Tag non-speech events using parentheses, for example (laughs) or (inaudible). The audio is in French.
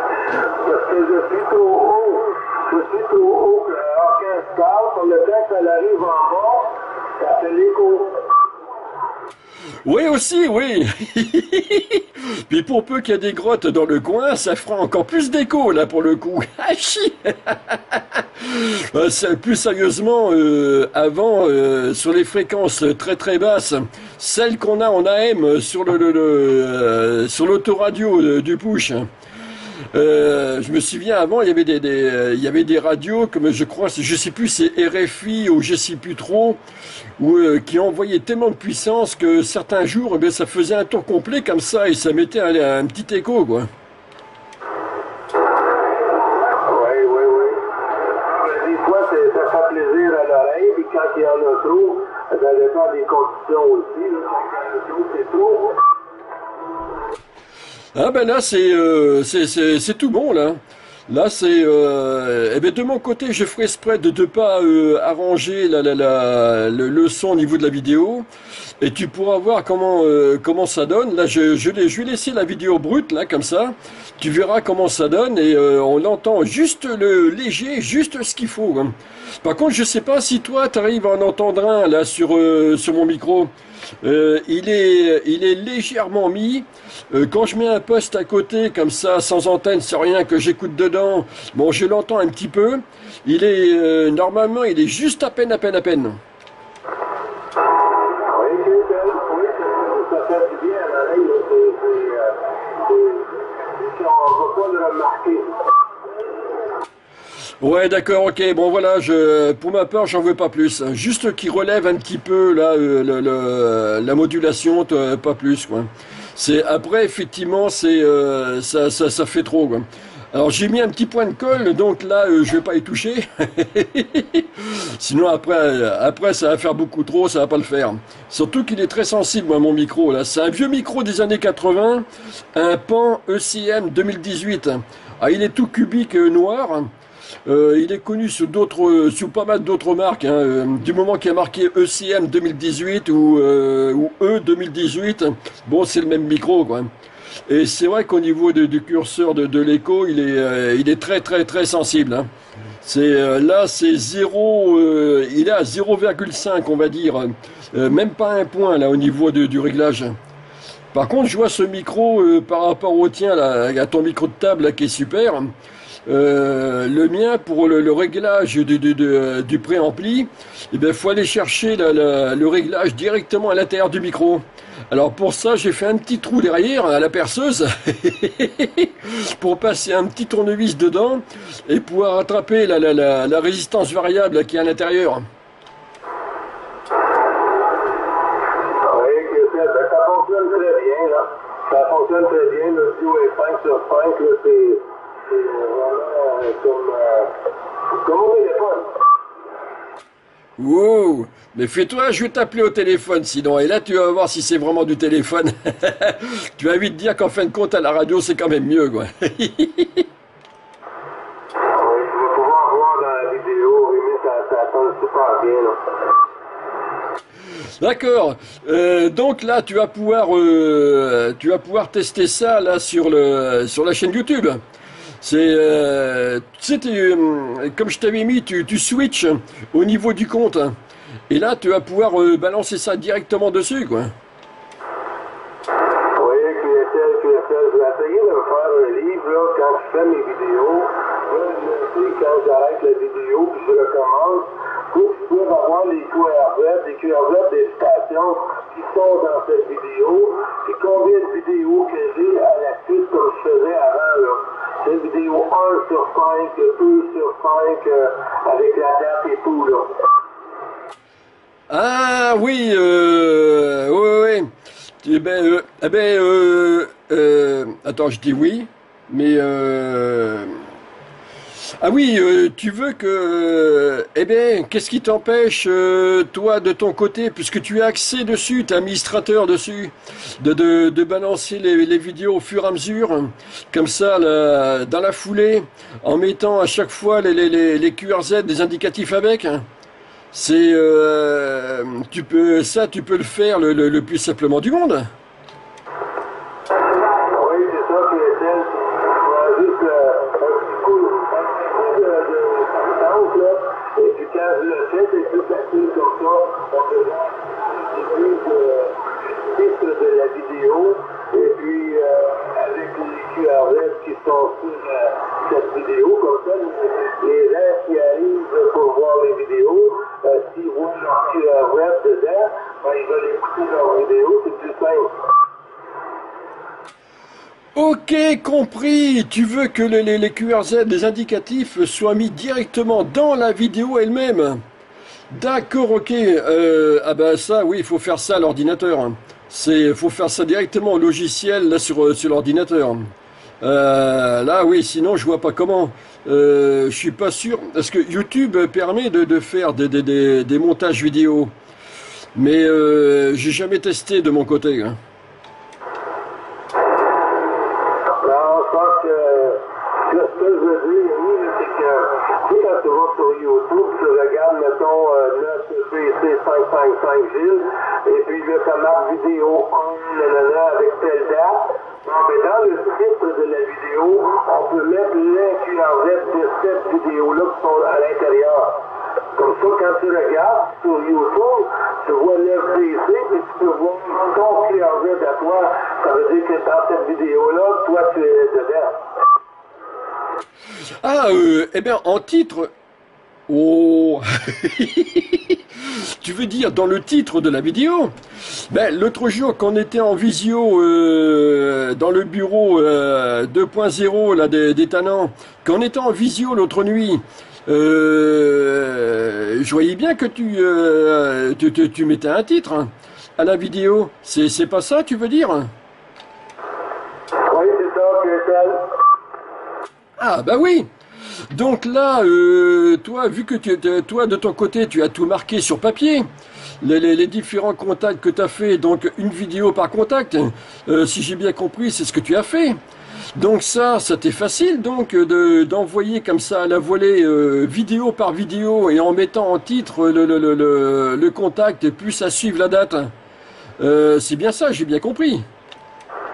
que je suis trop haut. Je suis trop haut que l'orchestre parle. Pour le arrive en bas, ça fait l'écho. Oui, aussi, oui. (laughs) Puis pour peu qu'il y ait des grottes dans le coin, ça fera encore plus d'écho, là, pour le coup. (laughs) Hachi (laughs) Euh, Plus sérieusement, euh, avant, euh, sur les fréquences très très basses, celles qu'on a en AM sur le, le- sur l'autoradio du push, euh, je me souviens avant, il y avait des, euh, y avait des radios comme je crois, je sais plus, c'est RFI ou je sais plus trop, où, euh, qui envoyaient tellement de puissance que certains jours, eh ça faisait un tour complet comme ça et ça mettait un, un petit écho, quoi. Oui, oui, oui. Mais des fois, c'est- ça fait plaisir à l'oreille. Puis quand il y en a trop, ça dépend des conditions aussi. Là. Quand il y en a trop, c'est trop. Ah ben là c'est euh, c'est tout bon là. Là c'est euh, eh ben de mon côté je ferai exprès de ne pas euh, arranger la, la, la, le, le son au niveau de la vidéo et tu pourras voir comment euh, comment ça donne. Là, je, je, je vais laisser la vidéo brute là comme ça. Tu verras comment ça donne et euh, on entend juste le léger, juste ce qu'il faut. hein. Par contre, je sais pas si toi tu arrives à en entendre un là sur euh, sur mon micro. Il est il est légèrement mis. Quand je mets un poste à côté comme ça, sans antenne, sans rien que j'écoute dedans, bon, je l'entends un petit peu. Il est normalement, il est juste à peine, à peine, à peine. Ouais, d'accord, ok. Bon, voilà, je, pour ma part, j'en veux pas plus. Juste qu'il relève un petit peu là, euh, le, le- la modulation, t- pas plus, quoi. C'est après, effectivement, c'est euh, ça, ça, ça fait trop, quoi. Alors j'ai mis un petit point de colle, donc là euh, je vais pas y toucher. (laughs) Sinon après, euh, après ça va faire beaucoup trop, ça va pas le faire. Surtout qu'il est très sensible, moi, mon micro là. C'est un vieux micro des années 80, un Pan ECM 2018. Ah, il est tout cubique euh, noir. Euh, il est connu sous d'autres, sous pas mal d'autres marques. hein, euh, du moment qu'il a marqué ECM 2018 ou, euh, ou E 2018, bon, c'est le même micro, quoi. Et c'est vrai qu'au niveau du curseur de, de l'écho, il est, il est très, très, très sensible. hein. C'est là, c'est 0, euh, il est à 0,5, on va dire, même pas un point là au niveau du réglage. Par contre, je vois ce micro par rapport au tien, à ton micro de table qui est super. Euh, le mien, pour le, réglage du, du, du, du préampli, il ben, faut aller chercher le réglage directement à l'intérieur du micro. Alors pour ça, j'ai fait un petit trou derrière à la perceuse (laughs) pour passer un petit tournevis dedans et pouvoir attraper la, résistance variable qui est à l'intérieur. Ça, ben, ça fonctionne très bien. Ça fonctionne très bien, le est 5 sur 5, là, c'est, comme, téléphone. Wow Mais fais-toi, je vais t'appeler au téléphone sinon. Et là, tu vas voir si c'est vraiment du téléphone. (laughs) tu vas vite dire qu'en fin de compte, à la radio, c'est quand même mieux, quoi. Oui, tu vas pouvoir voir la vidéo, mais ça, ça super bien. D'accord. Euh, donc là, tu vas pouvoir, euh, tu vas pouvoir tester ça là sur le, sur la chaîne YouTube. C'est, euh, tu sais, euh, comme je t'avais mis, tu, tu switches au niveau du compte. Et là, tu vas pouvoir euh, balancer ça directement dessus, quoi. Quand je fais mes vidéos. Là, je sais quand j'arrête la vidéo, puis je recommence, je puisse avoir les QRZ, les QRZ des stations qui sont dans cette vidéo, puis combien de vidéos que j'ai à la suite, comme je faisais avant, là? C'est vidéo 1 sur 5, 2 sur 5, euh, avec la date et tout, là. Ah oui, euh, oui, oui. Eh ben, euh, eh ben, euh, euh, attends, je dis oui, mais euh, ah oui, euh, tu veux que, euh, eh ben, qu'est-ce qui t'empêche, euh, toi, de ton côté, puisque tu as accès dessus, tu administrateur dessus, de, balancer les, vidéos au fur et à mesure, comme ça, dans la foulée, en mettant à chaque fois les, les, les, les QRZ, des indicatifs avec? C'est, tu peux, ça, tu peux le faire le plus simplement du monde. Oui, c'est ça, PSL. Ouais, juste euh, un petit coup, un petit coup de, de distance, là. Et puis quand je le fais, c'est plus facile comme ça. On peut voir le début de titre de la vidéo. Et puis, euh, avec les Sur euh, cette vidéo, comme ça, les- gens qui arrivent pour voir les vidéos, euh, s'ils voient leur QRZ dedans, ben, ils veulent écouter leur vidéo, c'est plus simple. Ok, compris. Tu veux que les, les, les QRZ, les indicatifs, soient mis directement dans la vidéo elle-même. D'accord, ok. Euh, ah ben ça, oui, il faut faire ça à l'ordinateur. C'est, faut faire ça directement au logiciel là sur euh, sur l'ordinateur. Euh, là, oui, sinon je vois pas comment. Euh, je suis pas sûr. Parce que YouTube permet de, faire des montages vidéo, mais euh, j'ai jamais testé de mon côté. hein. Non, je pense que Ce que je veux dire, oui, c'est que, tu sais, quand tu vas sur YouTube, mettons, euh, 9PC555 Gilles, et puis là, ça marque vidéo 1, nanana, avec telle date. Mais dans le titre de la vidéo, on peut mettre l'inclusion de cette vidéo-là qui sont à l'intérieur. Comme ça, quand tu regardes sur YouTube, tu vois l'FDC, puis tu peux voir ton clear à toi. Ça veut dire que dans cette vidéo-là, toi, tu es dedans. Ah, euh, eh bien, en titre. Oh (laughs) Tu veux dire dans le titre de la vidéo? Ben, l'autre jour, quand on était en visio euh, dans le bureau euh, 2.0 là, des, des Tannants, quand on était en visio l'autre nuit, euh, je voyais bien que tu, euh, tu, tu- tu mettais un titre hein, à la vidéo. C'est pas ça, tu veux dire? Oui, c'est ça, Christelle. Ah bah oui. Donc là, euh, toi, vu que tu, t'es- toi de ton côté, tu as tout marqué sur papier, les, différents contacts que tu as fait, donc une vidéo par contact, euh, si j'ai bien compris, c'est ce que tu as fait. Donc ça, ça t'est facile donc euh, de d'envoyer comme ça à la volée euh, vidéo par vidéo et en mettant en titre le, contact et plus à suivre la date. Euh, c'est bien ça, j'ai bien compris.